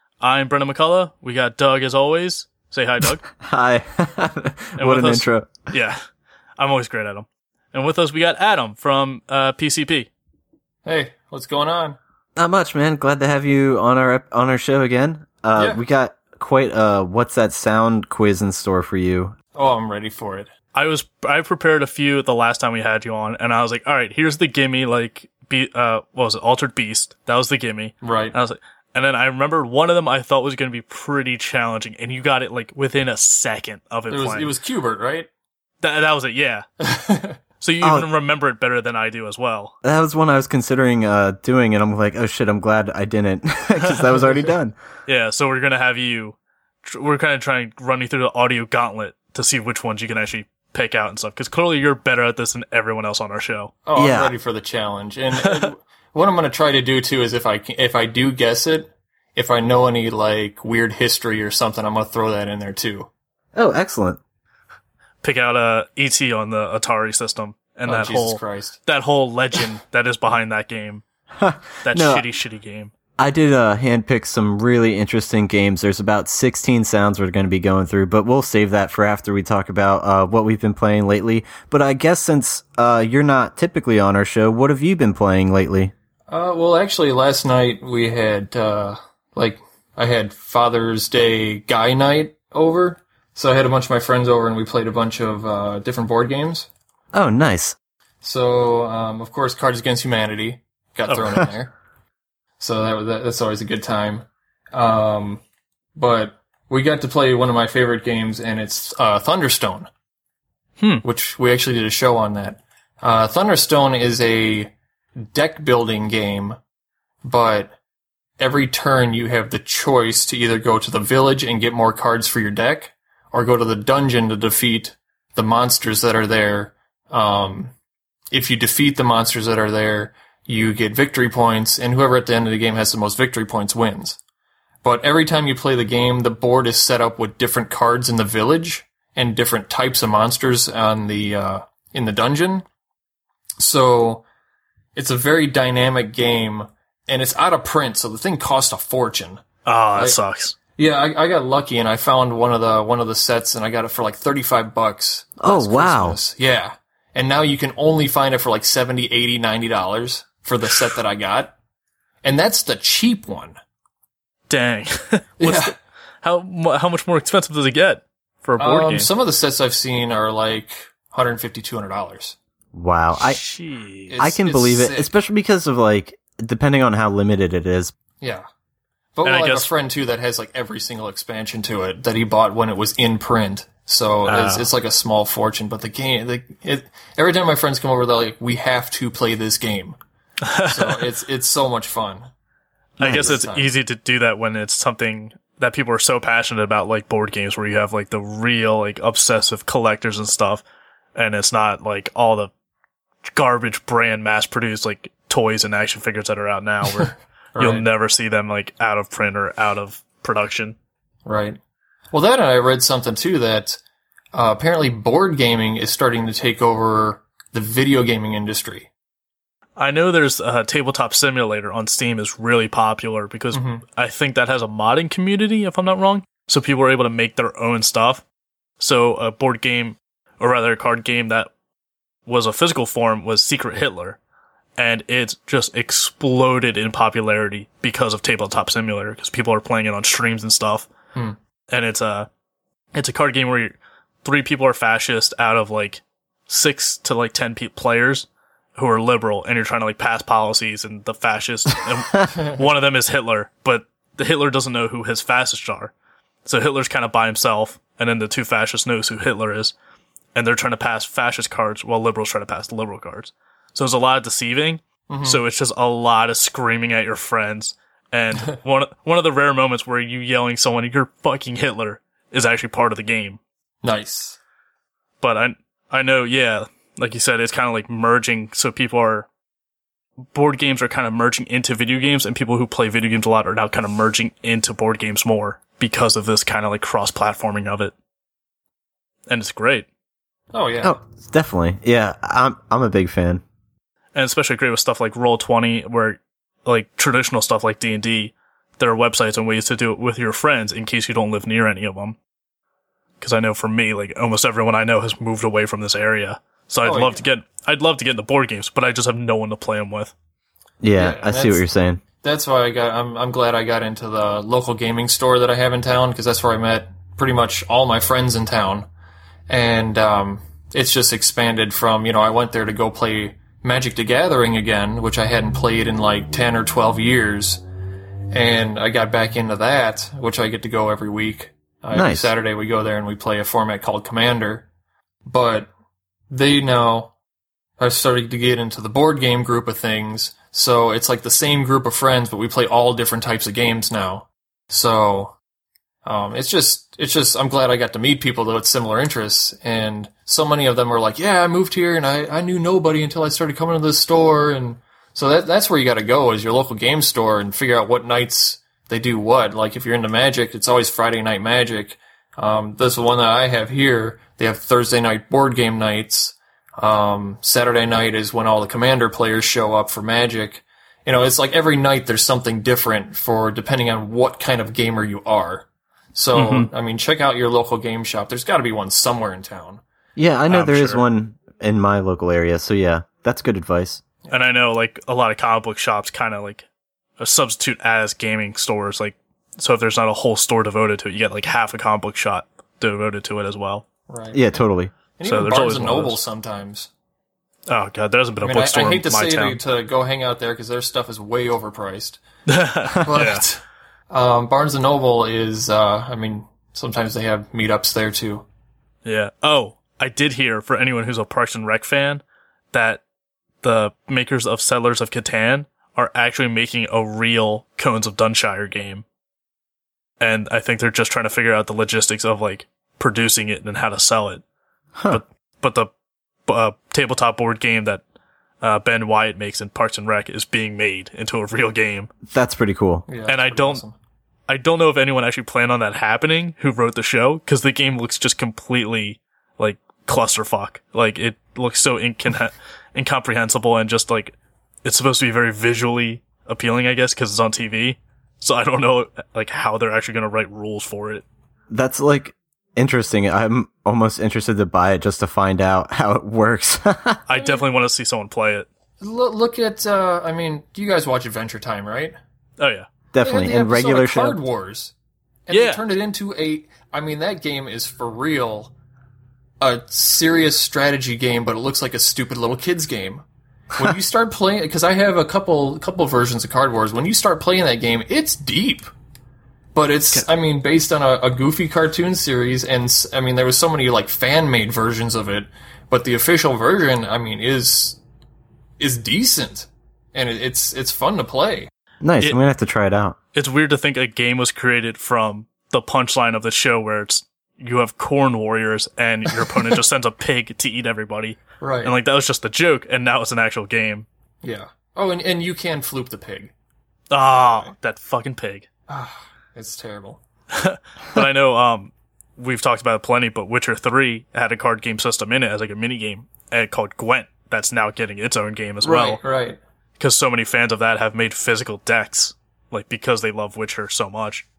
I'm Brendan McCullough. We got Doug as always. Say hi, Doug. Hi. And what an us- intro. yeah, I'm always great at them. And with us, we got Adam from uh, PCP. Hey, what's going on? Not much, man. Glad to have you on our on our show again. Uh, Yeah. we got quite a what's that sound quiz in store for you. Oh, I'm ready for it. I was I prepared a few the last time we had you on, and I was like, all right, here's the gimme. Like, be uh, what was it? Altered Beast. That was the gimme. Right. And I was like, and then I remember one of them I thought was going to be pretty challenging, and you got it like within a second of it, It was playing. it was Q*bert, right? that, that was it, yeah. So you Oh. even remember it better than I do as well. That was one I was considering uh, doing, and I'm like, oh shit, I'm glad I didn't because that was already done. Yeah, so we're gonna have you. tr- We're kind of trying to run you through the audio gauntlet to see which ones you can actually pick out and stuff. Because clearly you're better at this than everyone else on our show. Oh, Yeah. I'm ready for the challenge. And what I'm going to try to do too is if I can, if I do guess it, if I know any like weird history or something, I'm going to throw that in there too. Oh, excellent. Pick out uh, ET on the Atari system and oh, that Jesus whole Christ. that whole legend that is behind that game. That No. shitty, shitty game. I did uh, handpick some really interesting games. There's about 16 sounds we're going to be going through, but we'll save that for after we talk about uh, what we've been playing lately. But I guess since uh, you're not typically on our show, what have you been playing lately? Uh, well, actually, last night we had uh, like I had Father's Day guy night over, so I had a bunch of my friends over and we played a bunch of uh, different board games. Oh, nice. So, um, of course, Cards Against Humanity got Oh. thrown in there. So that, was- that's always a good time. Um, but we got to play one of my favorite games, and it's uh, Thunderstone, Hmm. which we actually did a show on that. Uh, Thunderstone is a deck building game, but every turn you have the choice to either go to the village and get more cards for your deck, or go to the dungeon to defeat the monsters that are there. Um, if you defeat the monsters that are there, you get victory points, and whoever at the end of the game has the most victory points wins. But every time you play the game, the board is set up with different cards in the village and different types of monsters on the uh, in the dungeon. So it's a very dynamic game, and it's out of print, so the thing cost a fortune. Oh, that I- sucks. Yeah, I, I got lucky and I found one of the one of the sets and I got it for like thirty five bucks. Oh, last wow. Christmas. Yeah, and now you can only find it for like 70 80 90 dollars for the set that I got, and that's the cheap one. Dang. What's Yeah. the, how how much more expensive does it get for a board Um, game? some of the sets I've seen are like 150 200 dollars. Wow. I, Jeez. I can believe it, especially because of like, depending on how limited it is. Yeah. But And I well, I have guess- a friend too that has like every single expansion to it that he bought when it was in print. So it's, Ah. it's like a small fortune, but the game, the, it, every time my friends come over, they're like, we have to play this game. So it's, it's so much fun. I guess it's time. easy to do that when it's something that people are so passionate about, like board games, where you have like the real, like obsessive collectors and stuff, and it's not like all the garbage brand mass produced like toys and action figures that are out now, where you'll never see them like out of print or out of production. Right. Well, that and I read something too that uh, apparently board gaming is starting to take over the video gaming industry. I know there's a tabletop simulator on Steam is really popular because Mhm. I think that has a modding community, if I'm not wrong. So people are able to make their own stuff. So a board game, or rather a card game that was a physical form was Secret Hitler. And it's just exploded in popularity because of Tabletop Simulator, because people are playing it on streams and stuff. Hmm. And it's a, it's a card game where you're, three people are fascist out of like six to like ten pe- players who are liberal, and you're trying to like pass policies, and the fascist, and one of them is Hitler, but the Hitler doesn't know who his fascists are. So Hitler's kind of by himself, and then the two fascists knows who Hitler is, and they're trying to pass fascist cards while liberals try to pass the liberal cards. So there's a lot of deceiving. Mm-hmm. So it's just a lot of screaming at your friends, and one one of the rare moments where you yelling someone you're fucking Hitler is actually part of the game. Nice. But I I know, yeah, like you said, it's kind of like merging. So people are board games are kind of merging into video games, and people who play video games a lot are now kind of merging into board games more because of this kind of like cross platforming of it. And it's great. Oh yeah. Oh, definitely. Yeah, I'm I'm a big fan. and especially great with stuff like Roll Twenty, where like traditional stuff like D and D, there are websites and ways to do it with your friends in case you don't live near any of them. Because I know for me, like almost everyone I know has moved away from this area, so I'd Oh, love yeah. to get I'd love to get into board games, but I just have no one to play them with. Yeah, Yeah, I see what you're saying. That's why I got. I'm I'm glad I got into the local gaming store that I have in town because that's where I met pretty much all my friends in town, and um, it's just expanded from you know I went there to go play Magic the Gathering again, which I hadn't played in like ten or twelve years, and I got back into that, which I get to go every week. Uh, Every Nice. Saturday we go there and we play a format called Commander, but they now are starting to get into the board game group of things. So it's like the same group of friends, but we play all different types of games now. So um, it's just it's just I'm glad I got to meet people that with similar interests, and so many of them were like, "Yeah, I moved here and I, I knew nobody until I started coming to this store," and so that that's where you got to go is your local game store and figure out what nights they do what. Like if you're into Magic, it's always Friday night Magic. Um, this one that I have here, they have Thursday night board game nights. Um, Saturday night is when all the commander players show up for Magic. You know, it's like every night there's something different for depending on what kind of gamer you are. So, I mean, check out your local game shop. There's got to be one somewhere in town. Yeah, I know I'm there is sure. one in my local area. So yeah, that's good advice. And I know like a lot of comic book shops kind of like a substitute as gaming stores. Like, so if there's not a whole store devoted to it, you get like half a comic book shop devoted to it as well. Right. Yeah, totally. And So even there's Barnes always and one of Noble sometimes. Oh god, there hasn't been a I mean, I, bookstore I hate to my say town. to, to go hang out there because their stuff is way overpriced. yeah. But um, Barnes and Noble is, uh, I mean, sometimes they have meetups there too. Yeah. Oh, I did hear for anyone who's a Parks and Rec fan that the makers of Settlers of Catan are actually making a real Cones of Dunshire game. And I think they're just trying to figure out the logistics of like producing it and how to sell it. Huh. But but the uh, tabletop board game that uh, Ben Wyatt makes in Parks and Rec is being made into a real game. That's pretty cool. Yeah, And it's I don't- awesome. I don't know if anyone actually planned on that happening who wrote the show because the game looks just completely like clusterfuck. Like it looks so incon- incomprehensible and just like it's supposed to be very visually appealing, I guess, because it's on TV. So I don't know like how they're actually going to write rules for it. That's like interesting. I'm almost interested to buy it just to find out how it works. I definitely want to see someone play it. Look, look at, uh, I mean, you guys watch Adventure Time, right? Oh yeah, Definitely. They And regular of Card. Wars. And Yeah. they turned it into a. I mean, that game is for real a serious strategy game, but it looks like a stupid little kids game. When you start playing, because I have a couple couple versions of Card Wars. When you start playing that game, it's deep, but it's I mean based on a, a goofy cartoon series, and I mean there was so many like fan made versions of it, but the official version, I mean, is is decent, and it, it's it's fun to play. Nice. It- I'm gonna have to try it out. it's weird to think a game was created from the punchline of the show where it's you have corn warriors and your opponent just sends a pig to eat everybody. Right. And like that was just a joke, and now it's an actual game. Yeah. Oh, and, and you can floop the pig. Ah, that fucking pig. Ah, it's terrible. But I know um we've talked about it plenty, but Witcher three had a card game system in it as like a mini game uh, called Gwent. That's now getting its own game as well Right, right. because so many fans of that have made physical decks, like because they love Witcher so much.